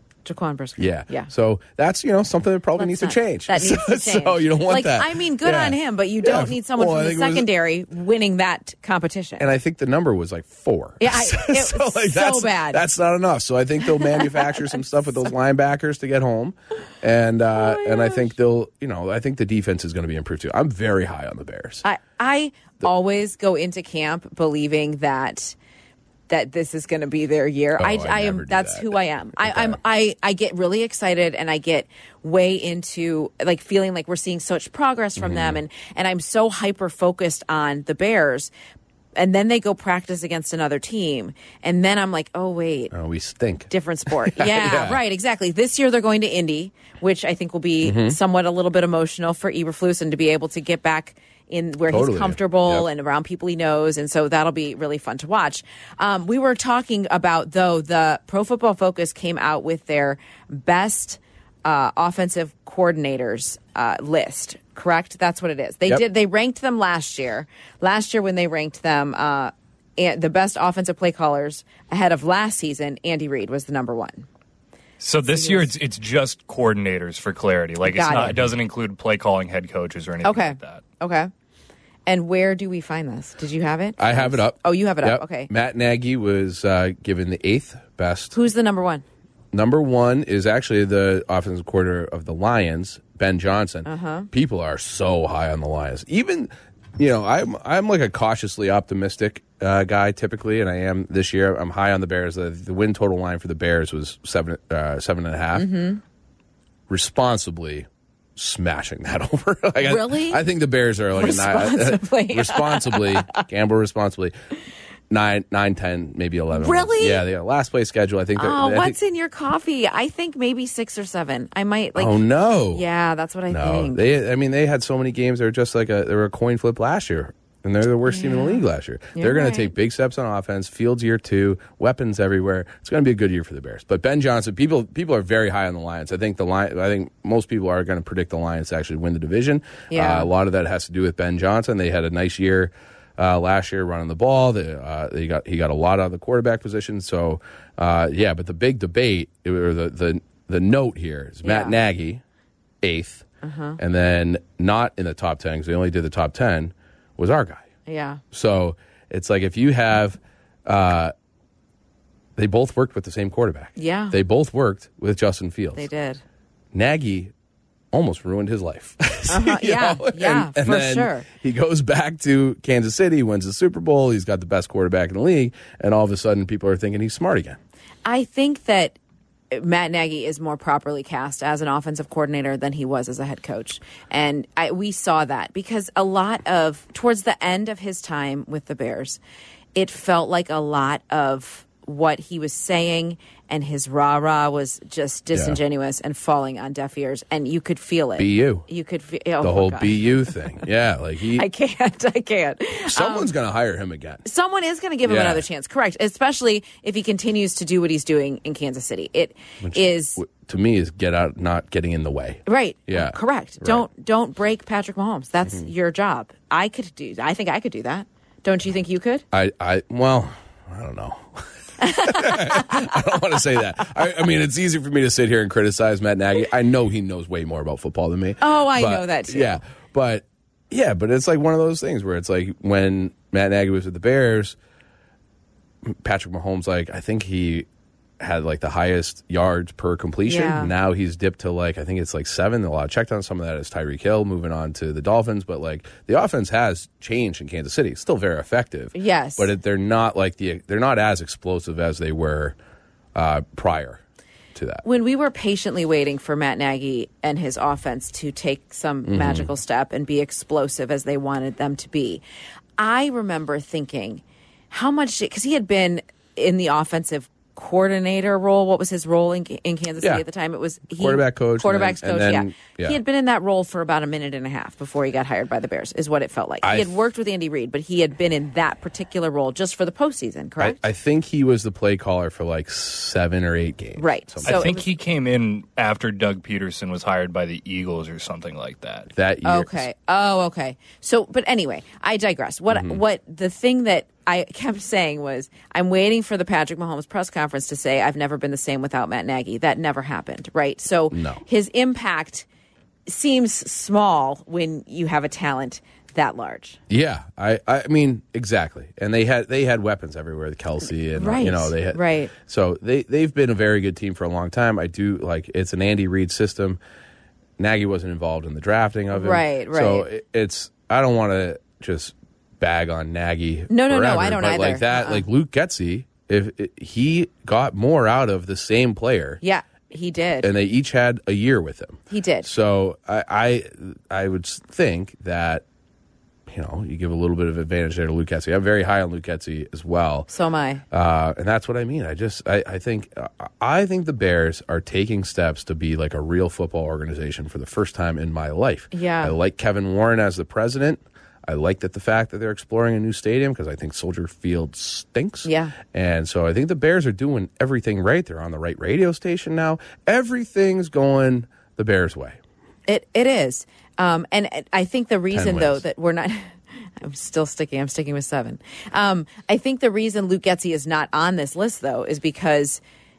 Jaquan Brisker. Yeah. Yeah. So that's, you know, something that probably Let's needs not- to change. That needs to So- change. So you don't want like, that. I mean, good Yeah. on him, but you Yeah. don't need someone Well, from I think the it was- secondary winning that competition. and I think the number was like four. Yeah, I- it was so that's, bad. That's not enough. So I think they'll manufacture some stuff with those linebackers to get home, and uh, Oh and I think they'll, you know, I think the defense is going to be improved too. I'm very high on the Bears. I, I always go into camp believing that that this is going to be their year. Oh, I, I I am. never do that's that. who I am. I, Okay. I'm. I I get really excited and I get way into like feeling like we're seeing such progress from them Mm-hmm. and and I'm so hyper focused on the Bears. And then they go practice against another team, and then I'm like, oh wait, Oh, we stink. different sport. Yeah, Yeah. right, exactly. This year they're going to Indy, which I think will be Mm-hmm. somewhat a little bit emotional for Eberflus and to be able to get back in where Totally. he's comfortable Yep. and around people he knows, and so that'll be really fun to watch. Um, we were talking about though the Pro Football Focus came out with their best uh, offensive coordinators uh, list. Correct? That's what it is. They Yep. did. They ranked them last year. Last year when they ranked them. Uh, and the best offensive play callers ahead of last season, Andy Reid was the number one. So this year it's it's just coordinators for clarity. Like it's Got not it. it doesn't include play calling head coaches or anything like that. Okay. And where do we find this? Did you have it? I have it up. Oh, you have it up. Yep. Okay. Matt Nagy was uh, given the eighth best. Who's the number one? Number one is actually the offensive coordinator of the Lions, Ben Johnson. Uh-huh. People are so high on the Lions. Even, you know, I'm I'm like a cautiously optimistic uh, guy typically, and I am this year. I'm high on the Bears. The, the win total line for the Bears was seven uh, seven and a half. Mm-hmm. Responsibly smashing that over. like I- Really? I, think the Bears are like A Responsibly. nine, uh, responsibly gamble responsibly. Nine, nine, ten, maybe eleven. Really? Yeah, the last place schedule. I think. they're- I Oh, think- what's in your coffee? I think maybe six or seven. I might like. oh no! Yeah, that's what I no. think. They, I mean, they had so many games. They were just like a, they were a coin flip last year, and they're the worst team in the league last year. they're going right. to take big steps on offense. Fields year two, weapons everywhere. It's going to be a good year for the Bears. But Ben Johnson, people, people are very high on the Lions. I think the Lions. I think most people are going to predict the Lions to actually win the division. Yeah. Uh, a lot of that has to do with Ben Johnson. They had a nice year. Uh, last year, running the ball, they, uh, they got he got a lot out of the quarterback position. So, uh, yeah. But the big debate or the the, the note here is Matt Yeah. Uh-huh. Nagy, 8th and then not in the top 10 because they only did the top 10 was our guy yeah. so it's like if you have uh, they both worked with the same quarterback Yeah. they both worked with justin fields They did. Nagy almost ruined his life. You Uh-huh, Yeah, yeah, and for then sure. He goes back to Kansas City, wins the Super Bowl. He's got the best quarterback in the league, and all of a sudden, people are thinking he's smart again. I think that Matt Nagy is more properly cast as an offensive coordinator than he was as a head coach. And I, we saw that because a lot of, towards the end of his time with the Bears, it felt like a lot of what he was saying and his rah rah was just disingenuous and falling on deaf ears. And you could feel it. BU. You could feel oh The my whole God. BU thing, yeah. Like he, I um, can't. I can't. someone's going to hire him again. Someone is going to give him Yeah. another chance, correct? Especially if he continues to do what he's doing in Kansas City. It is. w- to me is get out not getting in the way Right. Yeah. Correct. Right. Mm-hmm. Don't don't break Patrick Mahomes. That's your job. I could do. I think I could do that. Don't you think you could? i i well i don't know i don't want to say that I, I mean it's easy for me to sit here and criticize matt nagy i know he knows way more about football than me Oh, I But- know that too. yeah but yeah but it's like one of those things where it's like when matt nagy was with the bears patrick mahomes like i think he had like the highest yards per completion. Yeah. Now he's dipped to like I think it's like seven. A lot checked on some of that is Tyreek Hill moving on to the Dolphins, but like the offense has changed in Kansas City. It's still very effective. Yes. but it, they're not like the they're not as explosive as they were uh, prior to that. When we were patiently waiting for Matt Nagy and his offense to take some Mm-hmm. magical step and be explosive as they wanted them to be, I remember thinking how much because he had been in the offensive coordinator role. What was his role in, in Kansas Yeah. City at the time? It was he, Quarterback coach and quarterbacks then- and coach. then- yeah. yeah. he had been in that role for about a minute and a half before he got hired by the Bears. Is what it felt like. I- he had worked with Andy Reid, but he had been in that particular role just for the postseason. I, Correct. I think he was the play caller for like seven or eight games. right. Something. So I it think was- he came in after Doug Peterson was hired by the Eagles or something like that. that year. Mm-hmm. Okay. Oh, okay. So, but anyway, I digress. What what the thing that I kept saying was, I'm waiting for the Patrick Mahomes press conference to say, I've never been the same without Matt Nagy. That never happened, right? So No. his impact seems small when you have a talent that large. Yeah, I, I mean exactly, and they had they had weapons everywhere, the Kelsey and Right, you know they had right. So they they've been a very good team for a long time. I do like it's an Andy Reid system. Nagy wasn't involved in the drafting of it, Right, So right. it, it's I don't want to just bag on Nagy. No, no, no, forever, I don't but either. Like that, Uh-uh. like Luke Getzey, if it, he got more out of the same player, Yeah, he did. and they each had a year with him. He did. So I I, I would think that you know you give a little bit of advantage there to Luke Etsy. I'm very high on Luke Etsy as well, so am I. uh, and that's what I mean. I just I, I think uh, I think the Bears are taking steps to be like a real football organization for the first time in my life. Yeah. I like Kevin Warren as the president. I like that the fact that they're exploring a new stadium because I think Soldier Field stinks. Yeah. And so I think the Bears are doing everything right. They're on the right radio station now. Everything's going the Bears' way. It it is, um, and it- I think the reason though wins. that we're not. I'm still sticking. I'm sticking with seven. Um, I think the reason Luke Getzey is not on this list though is because